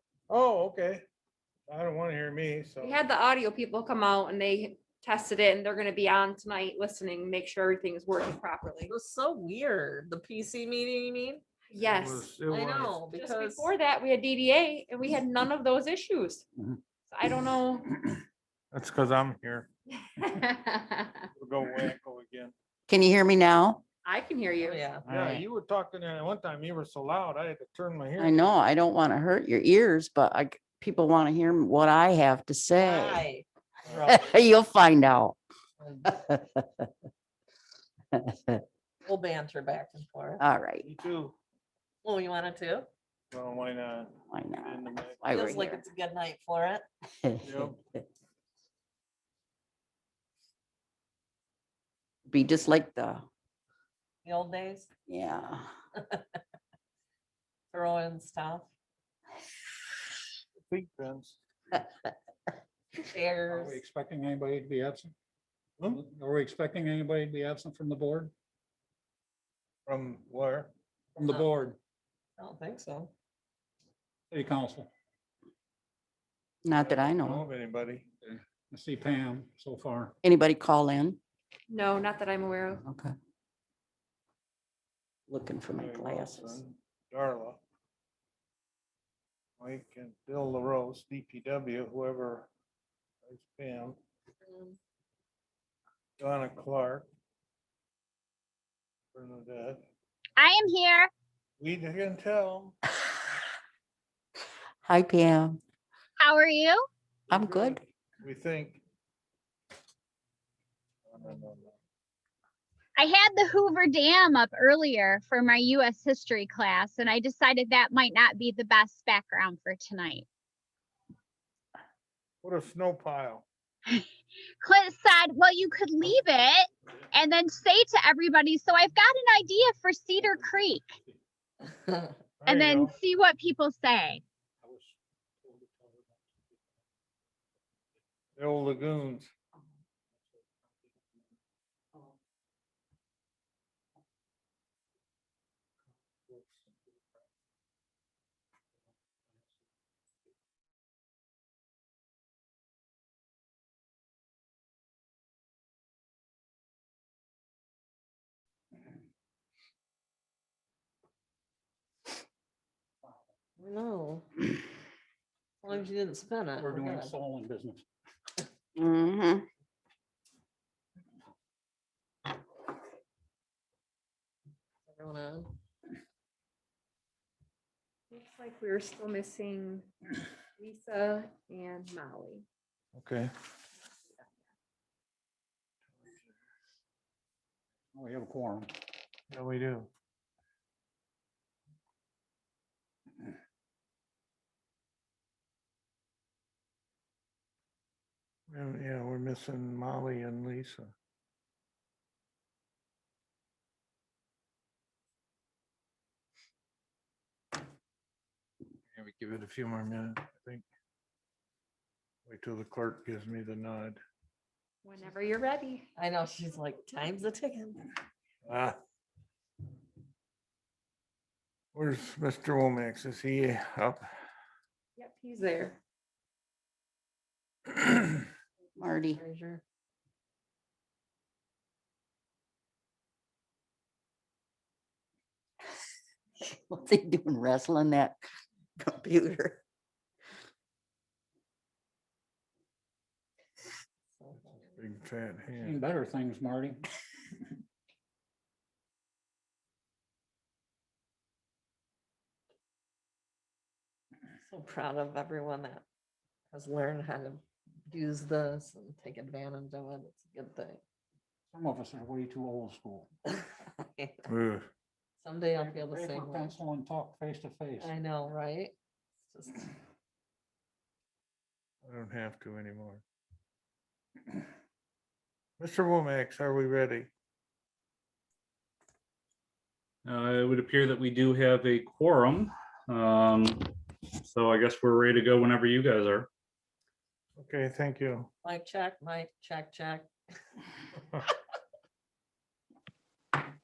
Oh, okay. I don't want to hear me, so. We had the audio people come out and they tested it and they're gonna be on tonight listening, make sure everything is working properly. It was so weird. The PC meeting, you mean? Yes. was- it I was. know, Just because before that, we had DDA and we had none of those issues. Mhm. So I don't know. That's because I'm here. We'll go wacko again. Can you hear me now? I can hear you. Oh, yeah, Yeah, Alright. you were talking, and one time you were so loud, I had to turn my I hearing. know, I don't want to hurt your ears, but I, c- people want to hear what I have to say. why? You'll find out. We'll banter back and forth. All right, You too. Oh, you wanted to? Well, why not? why Get in not? the mix. Why we're Feels like here. it's a good night for it. Yep. Be just like the, The old days, yeah. throw in stuff, Think fence. Are chairs. we expecting anybody to be absent? Hmm? Are we expecting anybody to be absent from the board? From where? From the No. board, I don't think so. city council. Not that I don't Oh. know. of. of Anybody. I see Pam so far. Anybody call in? No, not that I'm aware of. Okay. Looking for my Mary glasses. Wilson, Darla. Mike and Bill LaRose, DPW, whoever. There's Pam, Donna Clark. Bernadette, I am here. we didn't tell. Hi Pam, How are you? We're I'm good. We think. No, no, no, no. I had the Hoover Dam up earlier for my US history class, and I decided that might not be the best background for tonight. What a snow pile. Clint said, Well, you could leave it and then say to everybody, So I've got an idea for Cedar Creek, There and you then go. see what people say. The old lagoons. um, No. As long as you didn't spin it. We're doing good. soul business. Mhm. Everyone on? Looks like we're still missing Lisa and Molly. Okay. We have a quorum. Yeah, we do. Yeah, yeah, we're missing Molly and Lisa. Maybe give it a few more minutes, I think. Wait till the clerk gives me the nod. Whenever you're ready. I know, she's like, time's a ticking. Ah. Where's Mr. Womack? Is he up? Yep, he's there. Marty. Treasure. What they doing wrestling that computer? Big fat Seen hand. better things, Marty. So proud of everyone that has learned how to use this and take advantage of it. It's a good Some of us are way too old school. thing. Ugh. Someday I'll be Paper able to sing. paper, Pencil and talk face to face. I know, right? It's just- I don't have to anymore. Mr. Womack, are we ready? Uh, It would appear that we do have a quorum. Um, So I guess we're ready to go whenever you guys are. Okay, thank you. Mic check, mic check, check. Call